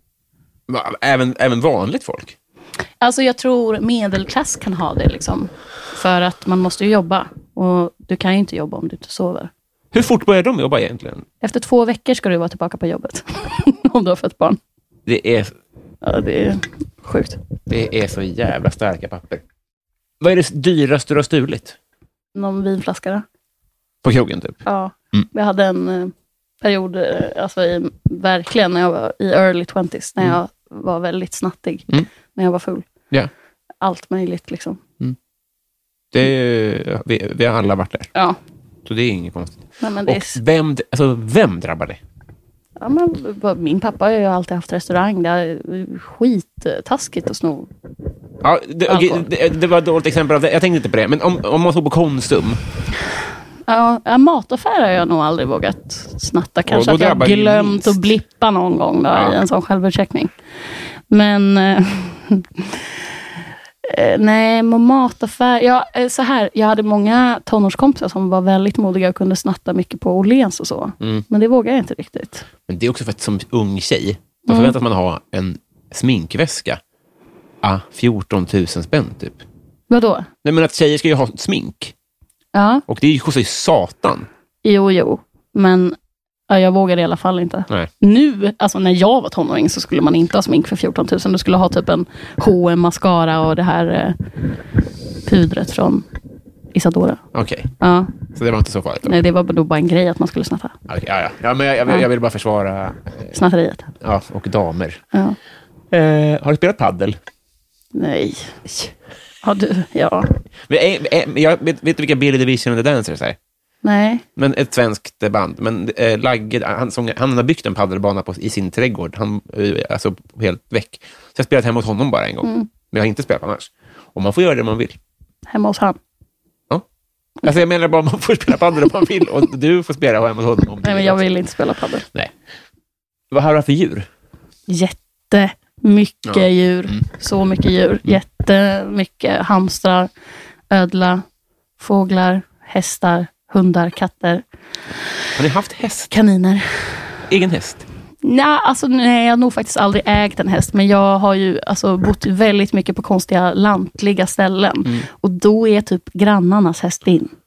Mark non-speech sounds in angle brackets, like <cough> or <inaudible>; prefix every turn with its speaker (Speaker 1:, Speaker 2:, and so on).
Speaker 1: Va, Även, även vanligt folk?
Speaker 2: Alltså jag tror medelklass kan ha det liksom. För att man måste ju jobba. Och du kan ju inte jobba om du inte sover.
Speaker 1: Hur fort börjar de jobba egentligen?
Speaker 2: Efter två veckor ska du vara tillbaka på jobbet. <laughs> om du har fött barn.
Speaker 1: Det är,
Speaker 2: Ja, det är sjukt.
Speaker 1: det är så jävla starka papper. Vad är det dyraste du har stulit?
Speaker 2: Någon vinflaska då?
Speaker 1: På krogen, typ?
Speaker 2: Ja. Jag hade en eh, period, eh, alltså i, verkligen när jag var i early 20s, när jag var väldigt snattig.
Speaker 1: Mm.
Speaker 2: När jag var full.
Speaker 1: Ja.
Speaker 2: Allt möjligt liksom.
Speaker 1: Det är, vi, vi har alla varit där,
Speaker 2: Ja.
Speaker 1: så det är inget konstigt.
Speaker 2: Nej, men det är...
Speaker 1: Och
Speaker 2: s-
Speaker 1: vem, alltså, vem drabbar det?
Speaker 2: Ja, men, b- min pappa har ju alltid haft restaurang. Det är skittaskigt att sno.
Speaker 1: Ja, det, okej,
Speaker 2: Alkohol.
Speaker 1: det, det var ett dåligt exempel, av det. jag tänkte inte på det. Men om, om man såg på Konsum,
Speaker 2: Ja, ja, mataffär har jag nog aldrig vågat snatta. Kanske
Speaker 1: då
Speaker 2: att jag
Speaker 1: drabbar
Speaker 2: har
Speaker 1: det ju
Speaker 2: glömt
Speaker 1: minst.
Speaker 2: att blippa någon gång då,
Speaker 1: Ja.
Speaker 2: i en sån självutcheckning. Men eh, <laughs> eh, nej, men mataffär. Ja, eh, så här, jag hade många tonårskompisar som var väldigt modiga och kunde snatta mycket på Åhléns och så.
Speaker 1: Mm.
Speaker 2: Men det vågar jag inte riktigt.
Speaker 1: Men det är också för att som ung tjej, då förväntas man ha en sminkväska. Ah, 14 000 spänn typ.
Speaker 2: Vadå?
Speaker 1: Nej men att tjejer ska ju ha smink.
Speaker 2: Ja,
Speaker 1: Och det kostar ju satan.
Speaker 2: jo, jo. Men ja, jag vågade i alla fall inte.
Speaker 1: Nej.
Speaker 2: Nu, alltså när jag var tonåring så skulle man inte ha smink för 14 000. Du skulle ha typ en H&M mascara och det här eh, pudret från Isadora.
Speaker 1: Okej,
Speaker 2: Ja,
Speaker 1: så det var inte så farligt. då.
Speaker 2: nej, det var nog bara en grej att man skulle snatta.
Speaker 1: Okej, ja, ja. ja, men jag, jag, vill- jag vill bara försvara, eh,
Speaker 2: Snatteriet.
Speaker 1: ja, och damer.
Speaker 2: Ja.
Speaker 1: Eh, har du spelat paddel?
Speaker 2: Nej. Har du? Ja.
Speaker 1: Men, eh, eh, men jag vet, vet du vilka Billy Division and the Dancers är?
Speaker 2: Nej.
Speaker 1: Men ett svenskt eh, band. Men eh, Lagge, han, som, han har byggt en paddelbana på, i sin trädgård. Han, eh, alltså helt väck. Så jag har spelat hemma hos honom bara en gång.
Speaker 2: Mm.
Speaker 1: Men jag har inte spelat annars. Och man får göra det man vill.
Speaker 2: Hemma hos han.
Speaker 1: Alltså jag menar bara, man får spela padel om man vill. Och du får spela hemma hos honom om du
Speaker 2: Nej, men jag vill inte spela padel.
Speaker 1: Nej. Vad har du för djur?
Speaker 2: Jättemycket
Speaker 1: Ja. Mm.
Speaker 2: djur. Så mycket djur. Jättemycket hamstrar, ödla, fåglar, hästar, hundar, katter,
Speaker 1: Har ni haft häst?
Speaker 2: kaniner.
Speaker 1: Egen häst?
Speaker 2: Nej, alltså, nej, jag har nog faktiskt aldrig ägt en häst, men jag har ju alltså, bott väldigt mycket på konstiga lantliga ställen.
Speaker 1: Mm.
Speaker 2: Och då är typ grannarnas häst din.